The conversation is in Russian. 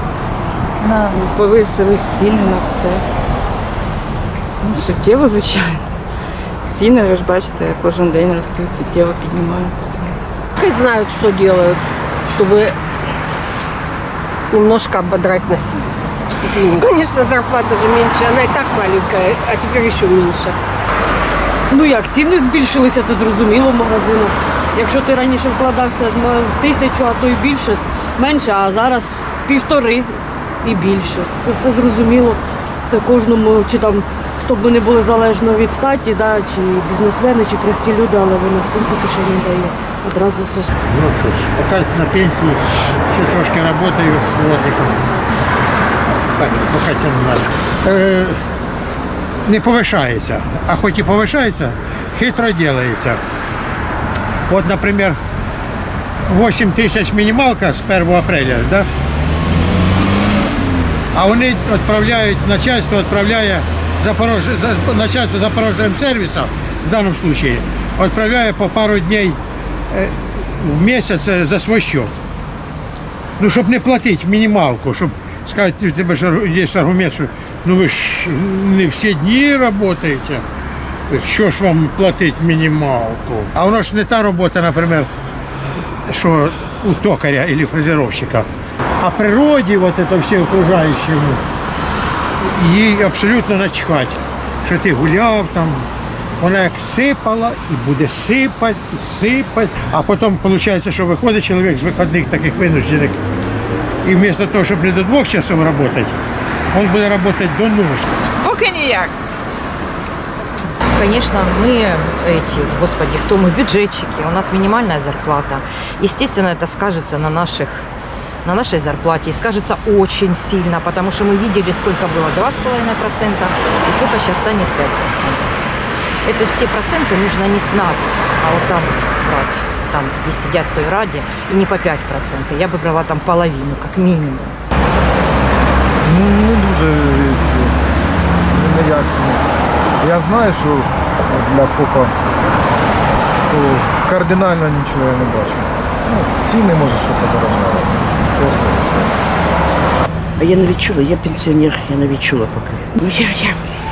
На... Повисились ціни на все. Ну, Суттєво, звичайно. Ціни, ви ж бачите, кожен день ростуть, суттєво піднімаються. Хай знають, що роблять, щоб немножко ободрать на себе. Извини. Конечно, зарплата же меньше, она и так маленькая, а теперь еще меньше. Ну як, ціни збільшилися, це зрозуміло в магазинах. Якщо ти раніше вкладався ну, тисячу, а то й більше, менше, а зараз півтори і більше. Це все зрозуміло. Це кожному, чи там хто б не були залежно від статі, да, чи бізнесмени, чи прості люди, але воно всім по кишені дає. Одразу все. Ну що ж, поки на пенсії ще трошки працюю водником. Так, поки тягну. Е, не повишається, а хоч і повишається, хитро робиться. Вот, например, 8 тысяч минималка с 1 апреля, да? А вони відправляють начальство, отправляя Запорож... начальство Запорожжем сервіса в данном случае отправляя по пару дней э, в месяц э, за свой счет. Ну, чтобы не платити мінімалку, щоб сказати, тебе ж є аргумент, що ну вы ж не всі дні працюєте. Що ж вам платити мінімалку? А воно ж не та робота, наприклад, що у токаря або фрезеровщика. А природі, вот это все окружаючому, їй абсолютно начхать, що ти гуляв там. Вона як сипала і буде сипати, і сипати. А потім виходить, що виходить чоловік з вихідних таких винуждених. І вместо того, щоб не до двох часов працювати, він буде працювати до ночі. Поки ніяк. Конечно, мы эти, господи, кто мы, бюджетчики, у нас минимальная зарплата. Естественно, это скажется на наших на нашей зарплате и скажется очень сильно, потому что мы видели, сколько было 2,5% и сколько сейчас станет 5%. Это все проценты нужно не с нас, а вот там вот брать, там, где сидят той ради, и не по 5%. Я бы брала там половину, как минимум. Ну, дуже Я знаю, що для ФОПа то кардинально нічого я не бачу. Ну, ціни може, що подорожали. Просто все. А я не відчула, я пенсіонер, я не відчула поки. Ну я, я,